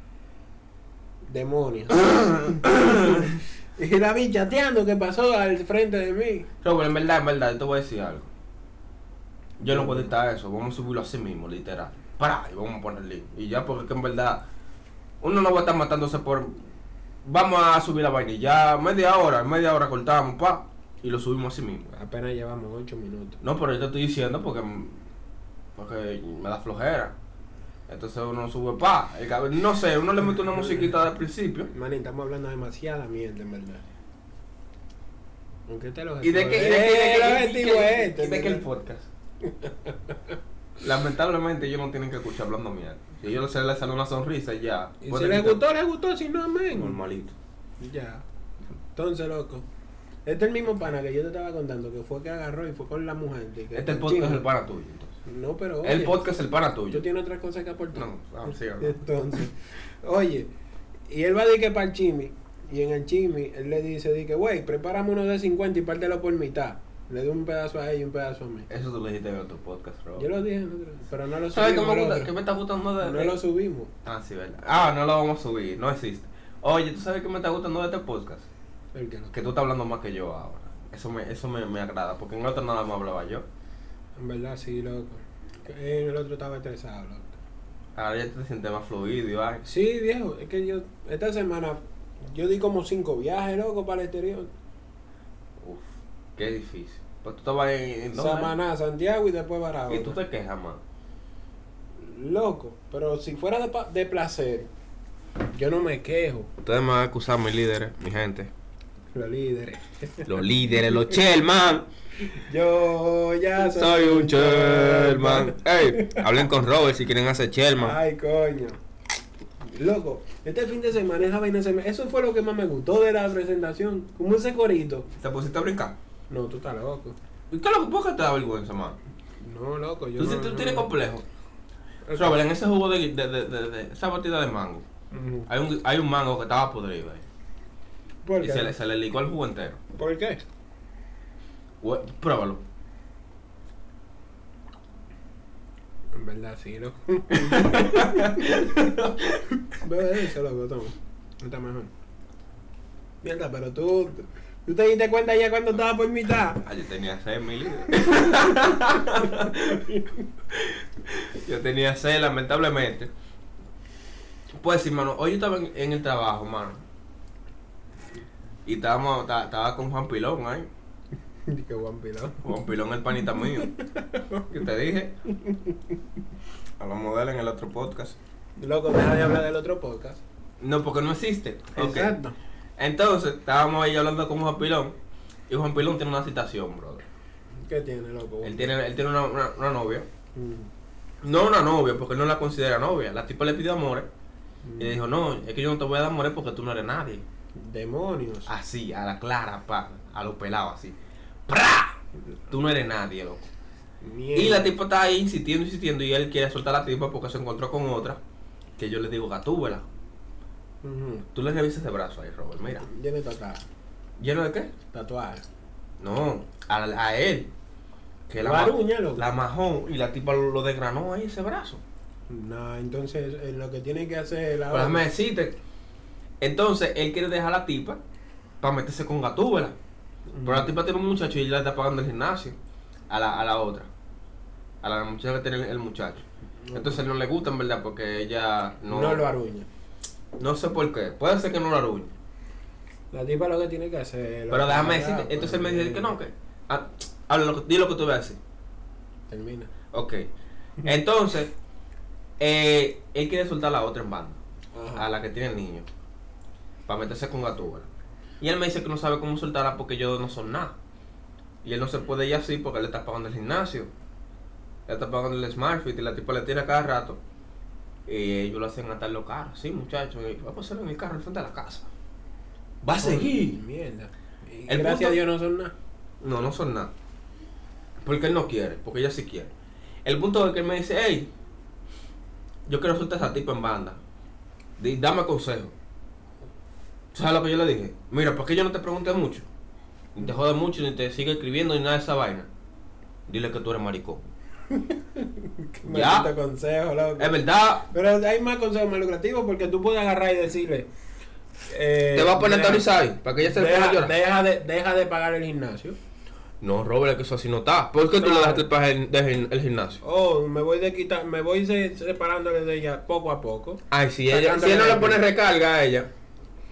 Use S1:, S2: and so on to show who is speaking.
S1: Demonios. y la vi chateando que pasó al frente de mí.
S2: Robert, en verdad, en verdad, yo te voy a decir algo. Yo no puedo editar eso, vamos a subirlo así mismo, literal. Para, y vamos a ponerle. Y ya, porque es que en verdad, uno no va a estar matándose por. Vamos a subir la vaina y ya, media hora, en media hora cortamos, pa, y lo subimos así mismo.
S1: Apenas llevamos ocho minutos.
S2: No, pero yo te estoy diciendo porque. Porque me da flojera. Entonces uno sube, pa. el cab- no sé, uno le mete una musiquita al principio.
S1: Manín, estamos hablando demasiada mierda, en verdad. Aunque te lo
S2: ¿Y de qué? ¿Y de qué?
S1: Eh, el
S2: ¿Y de qué? ¿Y de
S1: objetivo
S2: qué?
S1: es
S2: ¿Y de
S1: este,
S2: qué el
S1: ¿verdad?
S2: podcast? Lamentablemente ellos no tienen que escuchar hablando mierda. Si ellos se les sale una sonrisa y ya.
S1: Y si
S2: pueden
S1: le
S2: quitar-
S1: gustó, le gustó, si no, amén.
S2: Normalito.
S1: Ya. Entonces, loco. Este es el mismo pana que yo te estaba contando, que fue que agarró y fue con la mujer. y que-
S2: Este el
S1: con
S2: podcast es
S1: chingo.
S2: el pana tuyo. entonces.
S1: No, pero oye,
S2: El podcast es el pana
S1: Yo
S2: tuyo.
S1: tiene otra cosa que aportar.
S2: No, ah, sí, no.
S1: Entonces, oye, y él va a decir que para el chimi, y en el chimi, él le dice, di que, güey, prepárame uno de 50 y pártelo por mitad. Le doy un pedazo a ella y un pedazo a mí.
S2: Eso tú lo dijiste en otro podcast, Rob.
S1: Yo lo dije, en otro- pero no lo subimos.
S2: ¿Sabes qué me
S1: loco.
S2: gusta? ¿Qué me está gustando de.?
S1: No lo subimos.
S2: Ah, sí, verdad. Ah, no lo vamos a subir, no existe. Oye, ¿tú sabes qué me está gustando de este podcast?
S1: El que no.
S2: Que tú estás hablando más que yo ahora. Eso me, eso me, me agrada, porque en otro nada más hablaba yo.
S1: En verdad, sí, loco. Eh, El otro estaba estresado, loco.
S2: Ahora ya te sientes más fluido y vaina.
S1: Sí, viejo, es que yo, esta semana, yo di como cinco viajes, loco, para el exterior.
S2: Uf, qué difícil. Pues tú estabas en, en dónde?
S1: Samaná, Santiago y después Barahona.
S2: Y tú te quejas, man.
S1: Loco, pero si fuera de, pa- de placer, yo no me quejo.
S2: Ustedes me van a acusar, mis líderes, mi gente.
S1: Los líderes.
S2: Los líderes, los Chelman.
S1: Yo ya soy,
S2: Soy un Chelman. Ey, hablen con Robert si quieren hacer Chelman.
S1: Ay, coño. Loco, este fin de semana esa vaina se me... Eso fue lo que más me gustó de la presentación. Como ese corito.
S2: ¿Te pusiste a brincar?
S1: No, tú estás loco.
S2: ¿Y qué lo ¿Por qué te da vergüenza, man?
S1: No, loco, yo
S2: Tú,
S1: no,
S2: tú
S1: no-
S2: tienes complejo.
S1: Ok.
S2: Robert, en ese jugo de, de, de, de- de- esa batida de mango,
S1: Ujú.
S2: hay un, hay un mango que estaba podrido ahí.
S1: ¿Por
S2: Y
S1: qué?
S2: se le, se le licuó el jugo entero.
S1: ¿Por qué?
S2: Hue- Pruébalo.
S1: En verdad, sí, loco. Bebe eso, loco, toma. No está mejor. Mierda, pero tú... ¿Tú te diste cuenta ya cuando estaba por mitad?
S2: Ah, yo tenía sed, mi líder. yo tenía sed, lamentablemente. Pues sí, mano, hoy yo estaba en, en el trabajo, mano. Y estábamos, ta- estaba con Juan Pilón ahí.
S1: Qué buen piloto.
S2: Juan Pilón, el panita mío. Que te dije. A los modelos en el otro podcast.
S1: Loco, deja de hablar del otro podcast.
S2: No, porque no existe. Ok.
S1: Exacto.
S2: Entonces, estábamos ahí hablando con Juan Pilón. Y Juan Pilón tiene una citación, brother.
S1: ¿Qué tiene, loco?
S2: Él tiene, él tiene una- una- una novia.
S1: Mm.
S2: No una novia, porque él no la considera novia. La tipa le pidió amores
S1: Mm.
S2: y le dijo, no, es que yo no te voy a dar amores porque tú no eres nadie.
S1: Demonios.
S2: Así, a la clara, pa, a lo pelado, así. ¡Pra! Tú no eres nadie, loco.
S1: Mierda.
S2: Y la tipa está ahí insistiendo, insistiendo, y él quiere soltar a la tipa porque se encontró con otra, que yo le digo, gatúbela.
S1: Ujú.
S2: Tú le revisas ese brazo ahí, Robert, mira.
S1: Tiene tatuaje.
S2: ¿Lleno de qué?
S1: Tatuaje.
S2: No, a, a él. Que la,
S1: Baruña,
S2: ma-
S1: loco.
S2: la majó y la tipa lo, lo desgranó ahí ese brazo.
S1: No, entonces eh, lo que tiene que hacer la
S2: Pero Pues déjame decirte. Entonces, él quiere dejar a la tipa para meterse con Gatúbela. Pero la tipa tiene un muchacho y ella le está pagando el gimnasio a la, a la otra. A la muchacha que tiene el, el muchacho. Entonces no le gusta, en verdad, porque ella no...
S1: no, lo aruña.
S2: No sé por qué. Puede ser que no lo aruñe.
S1: La tipa lo que tiene que hacer.
S2: Pero
S1: lo que
S2: déjame
S1: haga,
S2: decirte.
S1: pues,
S2: Entonces él me dice
S1: eh,
S2: que no, que... ah, habla lo que- di lo que tú vas a decir.
S1: Termina.
S2: Ok. Entonces, eh, él quiere soltar a la otra en banda.
S1: Ajá.
S2: a la que tiene el niño para meterse con Gatúbela. Y él me dice que no sabe cómo soltarla porque yo no son nada. Y él no se puede ir así porque él le está pagando el gimnasio. Le está pagando el smartphone y la tipa le tira cada rato. Y ellos lo hacen atar los carros, sí, muchachos. y Vamos a hacerlo en el carro, al frente de la casa. Va a seguir.
S1: Mierda. Y
S2: Ah, El
S1: gracias
S2: punto-
S1: a Dios no son nada.
S2: No, no son nada. Porque él no quiere, porque ella sí quiere. El punto es que él me dice, hey, yo quiero soltar a esa tipa en banda. Di- dame consejo. ¿Sabes lo que yo le dije? Mira, ¿por qué yo no te pregunté mucho? Ni te jode mucho, ni te sigue escribiendo, ni nada de esa vaina. Dile que tú eres maricón.
S1: Qué
S2: Ya.
S1: maldito consejo, loco.
S2: Es verdad,
S1: Pero hay más consejos más lucrativos porque tú puedes agarrar y decirle. eh,
S2: te va a poner
S1: deja-
S2: autorizado para que ella se le ponga a
S1: deja,
S2: llorar.
S1: deja de, deja de pagar el gimnasio.
S2: No, Robert, es que eso así no está. ¿Por qué tú le
S1: Claro.
S2: dejaste el paje en- de- en el gimnasio?
S1: Oh, me voy de quitar, me voy se- separándole de ella poco a poco.
S2: Ay, si, ella, si
S1: Sacándole
S2: él no
S1: la
S2: le pone
S1: pena.
S2: recarga a ella.